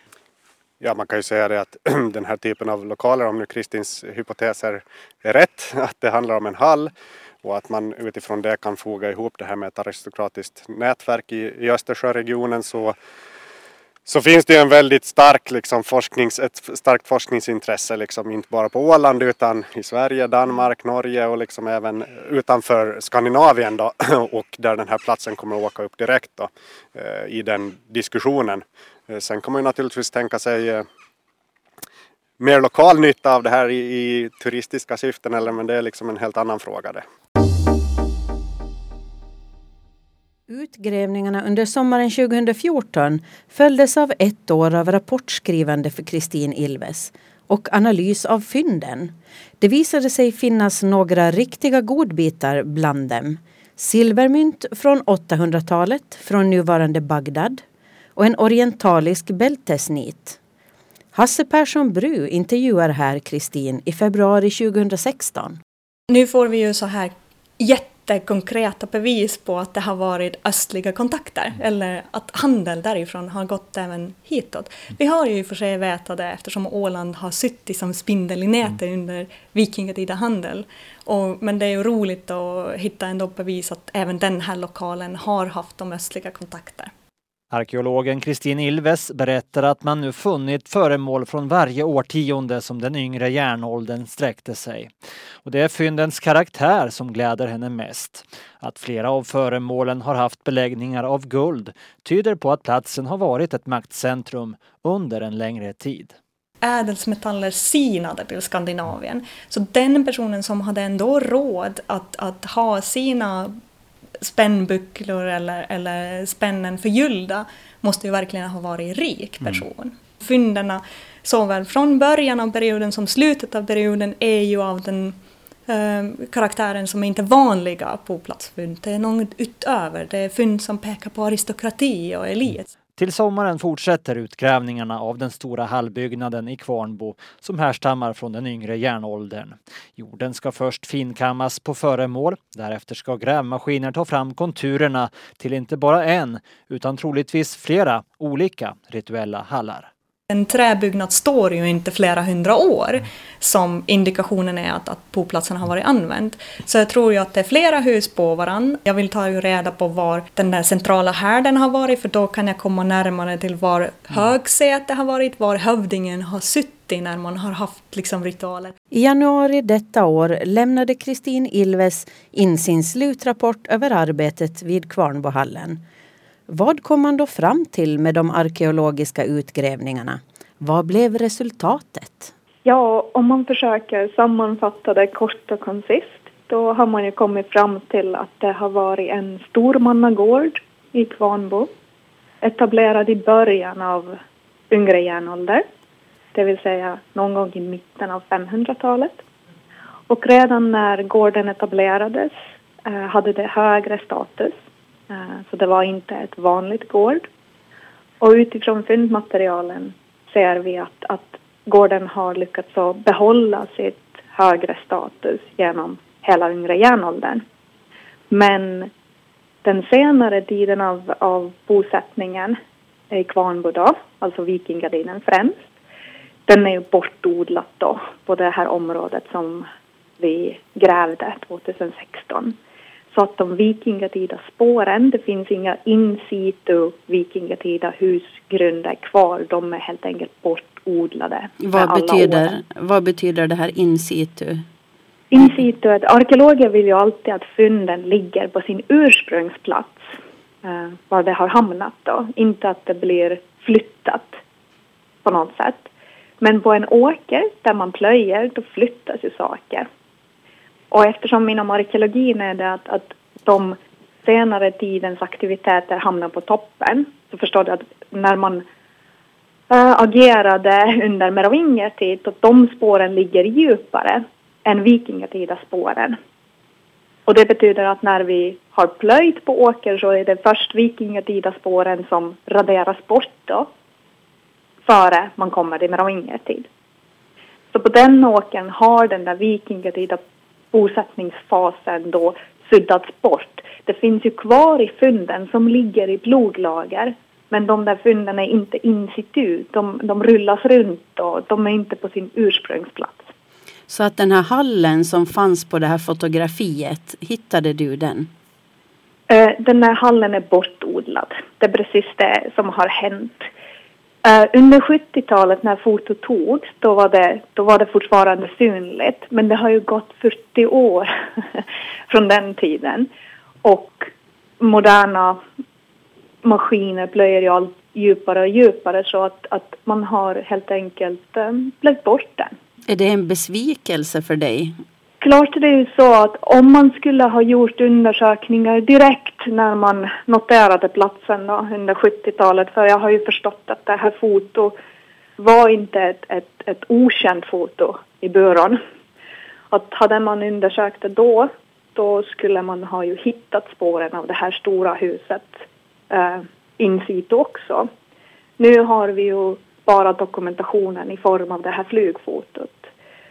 Ja, man kan ju säga det att den här typen av lokaler, om nu Kristins hypoteser är rätt, att det handlar om en hall och att man utifrån det kan foga ihop det här med ett aristokratiskt nätverk i, i Östersjöregionen så, så finns det ju en väldigt stark liksom, forsknings, ett starkt forskningsintresse, liksom, inte bara på Åland utan i Sverige, Danmark, Norge och liksom även utanför Skandinavien då, och där den här platsen kommer att åka upp direkt då, eh, i den diskussionen. Eh, sen kan man ju naturligtvis tänka sig eh, mer lokal nytta av det här i, i, turistiska syften eller men det är liksom en helt annan fråga det. Utgrävningarna under sommaren 2014 följdes av ett år av rapportskrivande för Kristin Ilves och analys av fynden. Det visade sig finnas några riktiga godbitar bland dem. Silvermynt från 800-talet från nuvarande Bagdad och en orientalisk bältesnit. Hasse Persson Bru intervjuar här Kristin i februari 2016. Nu får vi ju så här jätte inte konkreta bevis på att det har varit östliga kontakter eller att handel därifrån har gått även hitåt. Vi har ju i och för sig vetat det eftersom Åland har suttit som spindel i nätet mm. under vikingatida handel. Och, men det är ju roligt att hitta ändå bevis att även den här lokalen har haft de östliga kontakter. Arkeologen Kristin Ilves berättar att man nu funnit föremål från varje årtionde som den yngre järnåldern sträckte sig. Och det är fyndens karaktär som gläder henne mest. Att flera av föremålen har haft beläggningar av guld tyder på att platsen har varit ett maktcentrum under en längre tid ädelsmetaller sinade till Skandinavien. Så den personen som hade ändå råd att, att ha sina spännbucklor eller, eller spännen förgyllda måste ju verkligen ha varit rik mm. person. Mm. Fynderna såväl från början av perioden som slutet av perioden är ju av den eh, karaktären som är inte vanliga på platsfynd. Det är något utöver, det är fynd som pekar på aristokrati och elit. Till sommaren fortsätter utgrävningarna av den stora hallbyggnaden i Kvarnbo som härstammar från den yngre järnåldern. Jorden ska först finkammas på föremål. Därefter ska grävmaskiner ta fram konturerna till inte bara en utan troligtvis flera olika rituella hallar. En träbyggnad står ju inte flera hundra år som indikationen är att, att boplatsen har varit använd. Så jag tror ju att det är flera hus på varann. Jag vill ta ju reda på var den där centrala härden har varit för då kan jag komma närmare till var högsäte har varit, var hövdingen har suttit när man har haft liksom ritualer. I januari detta år lämnade Kristin Ilves in sin slutrapport över arbetet vid Kvarnbohallen. Vad kom man då fram till med de arkeologiska utgrävningarna? Vad blev resultatet? Ja, om man försöker sammanfatta det kort och koncist då har man ju kommit fram till att det har varit en stormannagård i Kvarnbo etablerad i början av yngre järnålder, det vill säga någon gång i mitten av 500-talet. Och redan när gården etablerades eh, hade det högre status Eh, så det var inte ett vanligt gård. Och utifrån fyndmaterialen ser vi att, att gården har lyckats behålla sitt högre status genom hela yngre järnåldern. Men den senare tiden av, av bosättningen i Kvarnbo då, alltså vikingatiden främst, den är ju bortodlat då på det här området som vi grävde 2016. Så att de vikingatida spåren, det finns inga in situ vikingatida husgrunder kvar. De är helt enkelt bortodlade. Vad betyder, vad betyder det här in situ? In situ, arkeologer vill ju alltid att fynden ligger på sin ursprungsplats. Eh, var det har hamnat då. Inte att det blir flyttat på något sätt. Men på en åker där man plöjer, då flyttas ju saker. Och eftersom inom arkeologin är det att, att de senare tidens aktiviteter hamnar på toppen så förstår du att när man äh, agerade under merovingertid att de spåren ligger djupare än vikingatida spåren. Och det betyder att när vi har plöjt på åker så är det först vikingatida spåren som raderas bort då före man kommer till merovingertid. Så på den åkern har den där vikingatida bosättningsfasen då suddats bort. Det finns ju kvar i fynden som ligger i blodlager. Men de där fynden är inte in situ. De, de rullas runt och de är inte på sin ursprungsplats. Så att den här hallen som fanns på det här fotografiet, hittade du den? Eh, den här hallen är bortodlad. Det är precis det som har hänt. Uh, under 70-talet när fotot togs, då var, det, då var det fortfarande synligt. Men det har ju gått 40 år från den tiden. Och moderna maskiner plöjer ju allt djupare och djupare så att, att man har helt enkelt um, bort den. Är det en besvikelse för dig Klart det är ju så att om man skulle ha gjort undersökningar direkt när man noterade platsen då, under 70-talet, för jag har ju förstått att det här fotot var inte ett, ett, ett okänt foto i byrån. Att hade man undersökt det då, då skulle man ha ju hittat spåren av det här stora huset eh, in situ också. Nu har vi ju bara dokumentationen i form av det här flygfotot.